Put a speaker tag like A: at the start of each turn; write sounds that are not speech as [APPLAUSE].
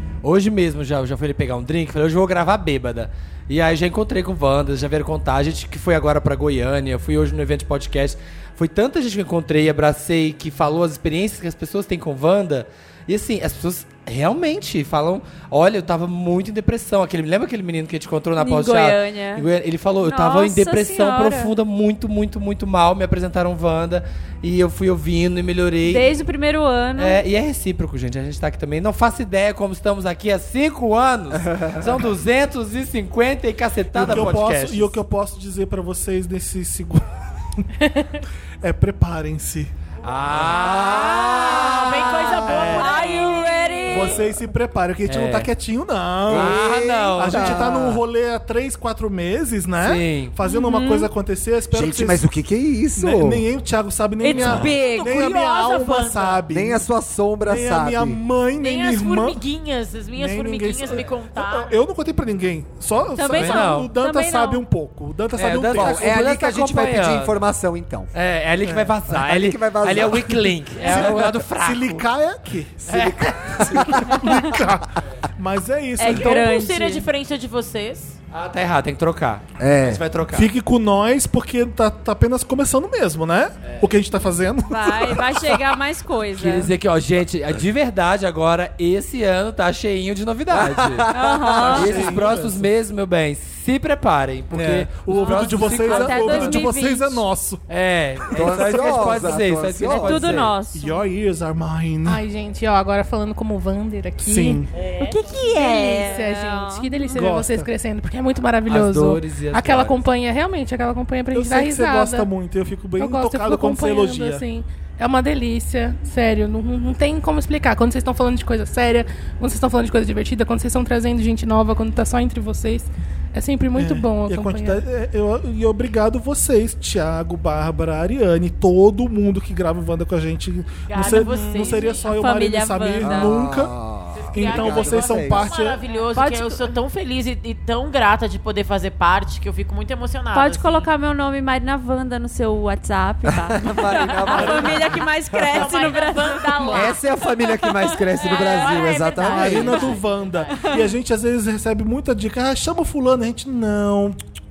A: Hoje mesmo já, já fui ele pegar um drink, falei, hoje eu vou gravar bêbada. E aí já encontrei com Wanda, já vieram contar, a gente que foi agora pra Goiânia, fui hoje no evento de podcast. Foi tanta gente que eu encontrei, abracei, que falou as experiências que as pessoas têm com Wanda. E assim, as pessoas realmente falam, olha, eu tava muito em depressão. Aquele, lembra aquele menino que a gente encontrou na
B: Em
A: pausa?
B: Goiânia.
A: Em Goiânia? Ele falou, eu tava em
B: Nossa
A: depressão
B: Senhora.
A: profunda, muito, muito, muito mal. Me apresentaram Wanda e eu fui ouvindo e melhorei.
B: Desde o primeiro ano.
A: É, e é recíproco, gente. A gente tá aqui também. Não faço ideia como estamos aqui há cinco anos. São 250 e
C: E o,
A: cacetada
C: que eu
A: tá, podcast.
C: posso, e o que eu posso dizer pra vocês nesse
B: [LAUGHS]
C: segundo. é preparem-se.
A: Ah!
D: Ah, vem coisa boa
E: É.
D: por aí.
B: Are you ready?
C: Vocês se preparem, que a gente não tá quietinho, não.
A: Ah, não.
C: A gente tá num rolê há três, quatro meses, né?
A: Sim.
C: Fazendo
D: Uhum.
C: uma coisa acontecer. Espero que
E: Gente,
C: vocês...
E: mas o que que é isso?
C: Ne- Nem o Thiago sabe, nem,
B: It's
C: minha,
B: big.
C: nem a minha
D: Curiosa,
C: alma
D: Wanda.
C: sabe.
E: Nem a sua sombra
C: nem a
E: sabe.
C: minha mãe, nem,
D: Nem
C: minha
D: as
C: irmã.
D: formiguinhas, as minhas
C: nem ninguém
D: formiguinhas
C: sabe.
D: me contaram.
C: Eu, eu não contei pra ninguém. Só,
B: Também
C: só-
A: não.
C: o Danta
B: Também não.
C: sabe um pouco. O Danta
A: É,
C: sabe
A: o
C: um
A: Danta-
C: pouco.
E: Bom, é
A: O Bruno
E: ali que
A: tá
E: a gente vai pedir
A: acompanhando.
E: informação, então.
A: É, é ali que vai vazar. É ali
E: que vai vazar.
A: Ali é o weak link. É o lado fraco.
C: Se licar é aqui. Se
A: [LAUGHS]
C: licar. Mas é isso.
B: É
C: então,
B: grande.
D: Como seria a diferença de vocês?
A: Ah, tá errado. Tem que trocar. A
E: É.
A: gente vai trocar.
C: fique com nós, porque tá, tá apenas começando mesmo, né? O que a gente tá fazendo.
B: Vai, vai chegar mais coisa.
A: É. Queria dizer que, ó, gente, é de verdade agora, esse ano tá cheinho de novidade.
B: Aham.
A: E esses próximos meses, meu bem, se preparem, porque
C: É, o ouvido,
A: próximos
C: de vocês,
A: cinco-
C: é,
B: Até
C: o ouvido de
B: 2020.
C: vocês é nosso.
A: É, é
E: Tô
A: isso aí que a gente pode dizer,
E: ansiosa, tô
A: isso aí que a gente
E: ansiosa.
A: pode
B: Tudo
A: dizer.
B: nosso.
C: Your ears are mine.
F: Ai, gente, ó, agora falando como Wander aqui.
C: Sim.
F: O que que é? Delícia, gente. Que delícia ver
C: Gosta.
F: vocês crescendo, porque é muito maravilhoso.
A: As dores e as
F: aquela
A: dores.
F: companhia, realmente, aquela companhia pra
C: Eu
F: gente dar
C: sei que você
F: risada.
C: gosta muito, eu fico bem
F: eu gosto, eu fico
C: tocado quando você
F: acompanhando,
C: elogia.
F: assim. É uma delícia, sério. Não, não tem como explicar. Quando vocês estão falando de coisa séria, quando vocês estão falando de coisa divertida, quando vocês estão trazendo gente nova, quando tá só entre vocês, é sempre muito
C: É,
F: bom
C: e a
F: acompanhar.
C: quantidade, é, eu- E obrigado vocês, Thiago, Bárbara, Ariane, todo mundo que grava o Wanda com a gente. Não,
D: Obrigada
C: ser-
D: a vocês,
C: não seria só
B: a
C: eu, Marido e
B: família
C: Samir,
B: Wanda.
C: nunca. então
E: obrigado
C: vocês são
E: vocês.
C: parte.
D: Maravilhoso,
B: Pode-
D: que é eu sou tão feliz e, e tão grata de poder fazer parte que eu fico muito emocionada.
B: Pode
D: assim.
B: colocar meu nome Marina Wanda no seu WhatsApp,
D: [LAUGHS]
B: tá?
E: Marina,
B: [LAUGHS] A
E: Marina.
B: família que mais cresce no Brasil.
E: [LAUGHS]
B: um
E: Essa é a família que mais cresce no Brasil,
C: A Marina
E: exatamente.
C: do Wanda. [LAUGHS] E a gente às vezes recebe muita dica. Ah, chama o fulano, a gente não.